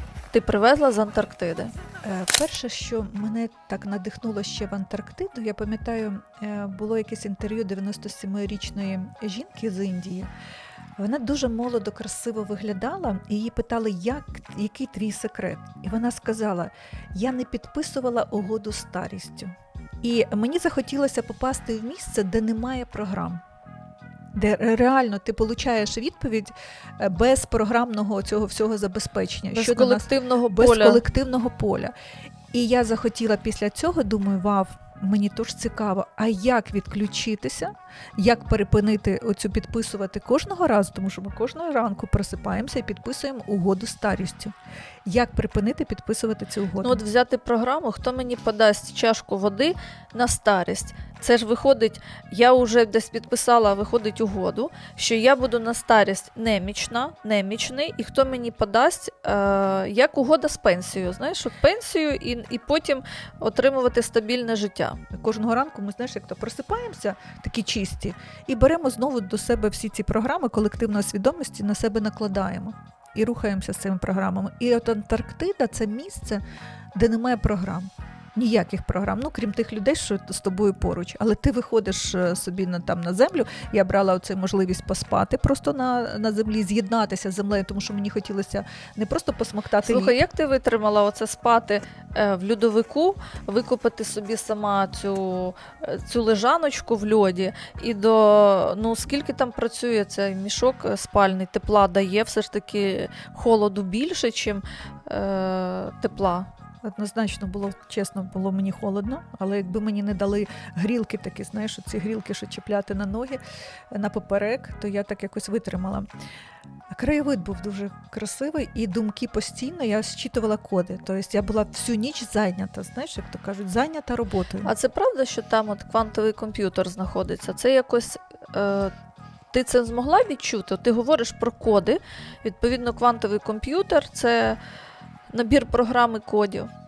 ти привезла з Антарктиди? Е, Перше, що мене так надихнуло ще в Антарктиду, я пам'ятаю, е, було якесь інтерв'ю 97-річної жінки з Індії. Вона дуже молодо, красиво виглядала, і її питали, як, який твій секрет. І вона сказала: Я не підписувала угоду старістю. І мені захотілося попасти в місце, де немає програм. Де реально ти получаєш відповідь е, без програмного цього всього забезпечення. Без що колективного нас колективного без колективного поля. І я захотіла після цього, думаю, вав, мені теж цікаво, а як відключитися, як перепинити оцю підписувати кожного разу, тому що ми кожного ранку просипаємося і підписуємо угоду старістю. Як припинити підписувати цю угоду? Ну, от взяти програму, хто мені подасть чашку води на старість. Це ж виходить, я вже десь підписала, виходить угоду, що я буду на старість немічна, немічний, і хто мені подасть, е, як угода з пенсією. Знаєш, от пенсію і, і потім отримувати стабільне життя. Кожного ранку ми знаєш, як то просипаємося, такі чисті, і беремо знову до себе всі ці програми колективної свідомості на себе накладаємо і рухаємося з цими програмами. І от Антарктида це місце, де немає програм. Ніяких програм, ну крім тих людей, що з тобою поруч. Але ти виходиш е, собі на там на землю. Я брала оцю можливість поспати просто на, на землі, з'єднатися з землею, тому що мені хотілося не просто посмоктати Слухай, як ти витримала оце спати в льодовику, викопати собі сама цю, е, цю лежаночку в льоді, і до ну скільки там працює цей мішок е, спальний, тепла дає, все ж таки холоду більше, чим е, тепла. Однозначно було чесно, було мені холодно, але якби мені не дали грілки, такі, знаєш, ці грілки, що чіпляти на ноги на поперек, то я так якось витримала. Краєвид був дуже красивий, і думки постійно я зчитувала коди. Тобто я була всю ніч зайнята, знаєш, як то кажуть, зайнята роботою. А це правда, що там от квантовий комп'ютер знаходиться? Це якось. Е, ти це змогла відчути? Ти говориш про коди. Відповідно, квантовий комп'ютер це набір програми кодів.